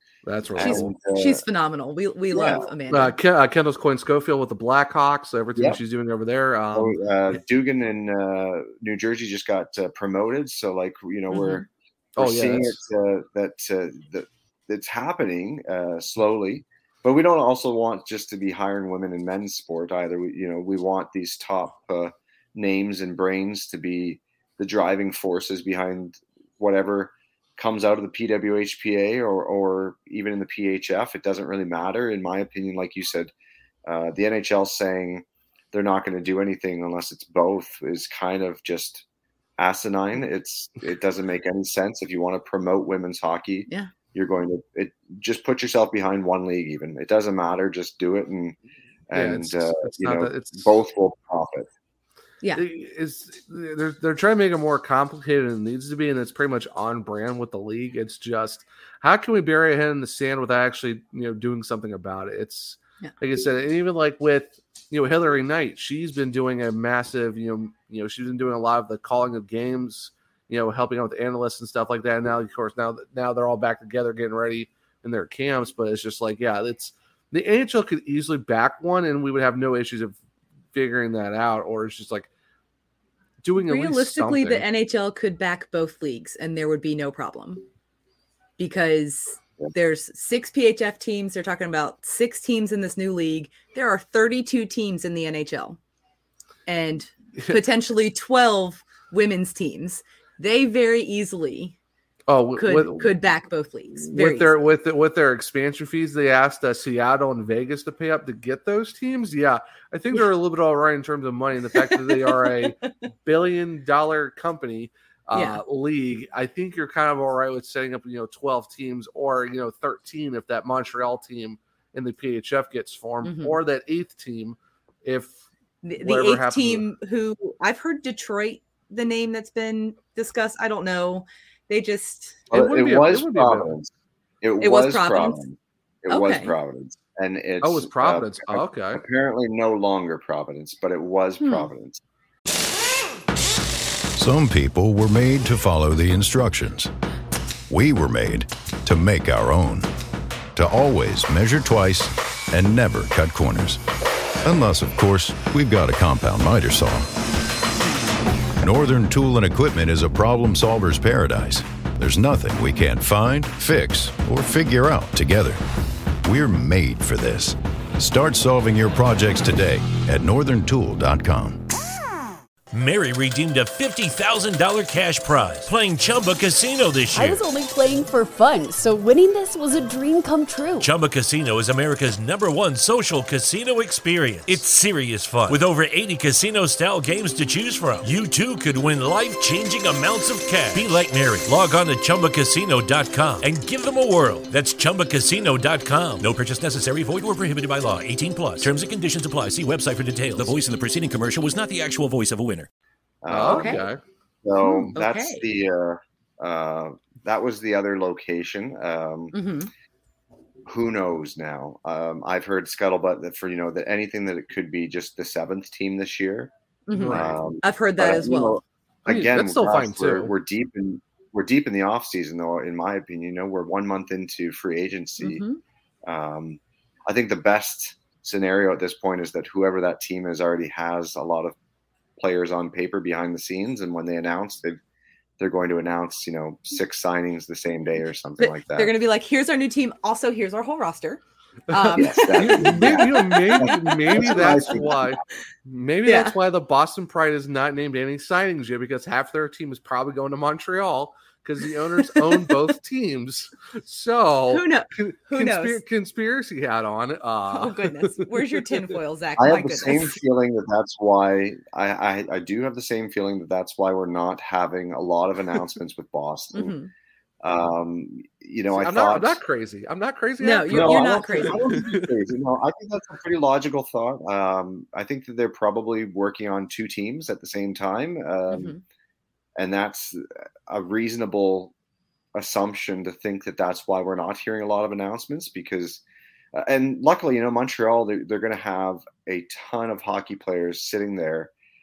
That's right. She's uh, she's phenomenal. We we yeah. love Amanda. uh, Ke- uh, Kendall's Coyne Schofield with the Blackhawks. Everything Yeah. she's doing over there. Um, Oh, uh, Duggan in uh, New Jersey just got uh, promoted, so like you know we're, we're Oh, yeah, seeing it that's- uh, that uh, that it's happening uh, slowly. But we don't also want just to be hiring women in men's sport either. We, you know, we want these top uh, names and brains to be the driving forces behind whatever comes out of the PWHPA or or even in the PHF. It doesn't really matter, in my opinion. Like you said, uh, the NHL saying they're not going to do anything unless it's both is kind of just asinine. It's it doesn't make any sense if you want to promote women's hockey. Yeah. you're going to it. Just put yourself behind one league. Even it doesn't matter. Just do it, and Yeah, and it's- uh, it's you know that- it's- both will profit. Yeah. It's they're they're trying to make it more complicated than it needs to be, and it's pretty much on brand with the league. It's just how can we bury our head in the sand without actually you know doing something about it? It's Yeah. like I said, and even like with you know Hilary Knight, she's been doing a massive you know you know she's been doing a lot of the calling of games, you know helping out with analysts and stuff like that. And now of course now now they're all back together getting ready in their camps, but it's just like yeah, it's the NHL could easily back one, and we would have no issues of figuring that out, or it's just like doing Realistically, the. NHL could back both leagues and there would be no problem because there's six PHF teams. They're talking about six teams in this new league. There are 32 teams in the NHL and potentially 12 women's teams. They very easily oh could with, could back both leagues. Very with their easily. with the, with their expansion fees, they asked uh, Seattle and Vegas to pay up to get those teams. Yeah, I think they're a little bit all right in terms of money. And the fact that they are a billion dollar company uh, Yeah. league, I think you're kind of all right with setting up you know 12 teams or you know 13 if that Montreal team in the PHF gets formed, Mhm. or that eighth team if the, the eighth team who I've heard Detroit, the name that's been discussed. I don't know. They just It Well, would it, be a- was it would be Providence. It, It was was Providence? Providence. It was Providence, and it's oh, it's uh, Providence. Oh, okay. apparently no longer Providence, but it was Hmm. Providence. Some people were made to follow the instructions. We were made to make our own. To always measure twice and never cut corners. Unless, of course, we've got a compound miter saw. Northern Tool and Equipment is a problem solver's paradise. There's nothing we can't find, fix, or figure out together. We're made for this. Start solving your projects today at northerntool.com. Mary redeemed a $50,000 cash prize playing Chumba Casino this year. I was only playing for fun, so winning this was a dream come true. Chumba Casino is America's number one social casino experience. It's serious fun. With over 80 casino style games to choose from, you too could win life changing amounts of cash. Be like Mary. Log on to chumbacasino.com and give them a whirl. That's chumbacasino.com. No purchase necessary, void or prohibited by law. 18 plus. Terms and conditions apply. See website for details. The voice in the preceding commercial was not the actual voice of a winner. Uh, Okay. okay. So Hmm, that's okay. the uh, uh, that was the other location. Um, Mhm. who knows now? Um, I've heard scuttlebutt that for you know that anything that it could be just the seventh team this year. Mhm. Um, I've heard that but, as well. know, again, that's still fine, we're, too. we're deep in we're deep in the off season though. In my opinion, you know, we're one month into free agency. Mhm. Um, I think the best scenario at this point is that whoever that team is already has a lot of players on paper behind the scenes, and when they announce, they they're going to announce, you know, six signings the same day or something But like that. They're going to be like, here's our new team. Also, here's our whole roster. Um, Yes, that- maybe, you know, maybe, maybe That's that's why. Maybe Yeah. that's why the Boston Pride is not named any signings yet because half their team is probably going to Montreal because the owners own both teams. So Who know- con- who knows? Conspiracy hat on. Uh, oh goodness, where's your tinfoil, Zach? I My have the same feeling that that's why I, I I do have the same feeling that that's why we're not having a lot of announcements with Boston. Mhm. Um, you know, I I'm thought not. I'm not crazy. I'm not crazy. No, you're- all. you're I not think- crazy. I don't think you're crazy. No, I think that's a pretty logical thought. Um, I think that they're probably working on two teams at the same time, um, Mhm. And that's a reasonable assumption to think that that's why we're not hearing a lot of announcements because. Uh, and luckily, you know, Montreal, they're, they're going to have a ton of hockey players sitting there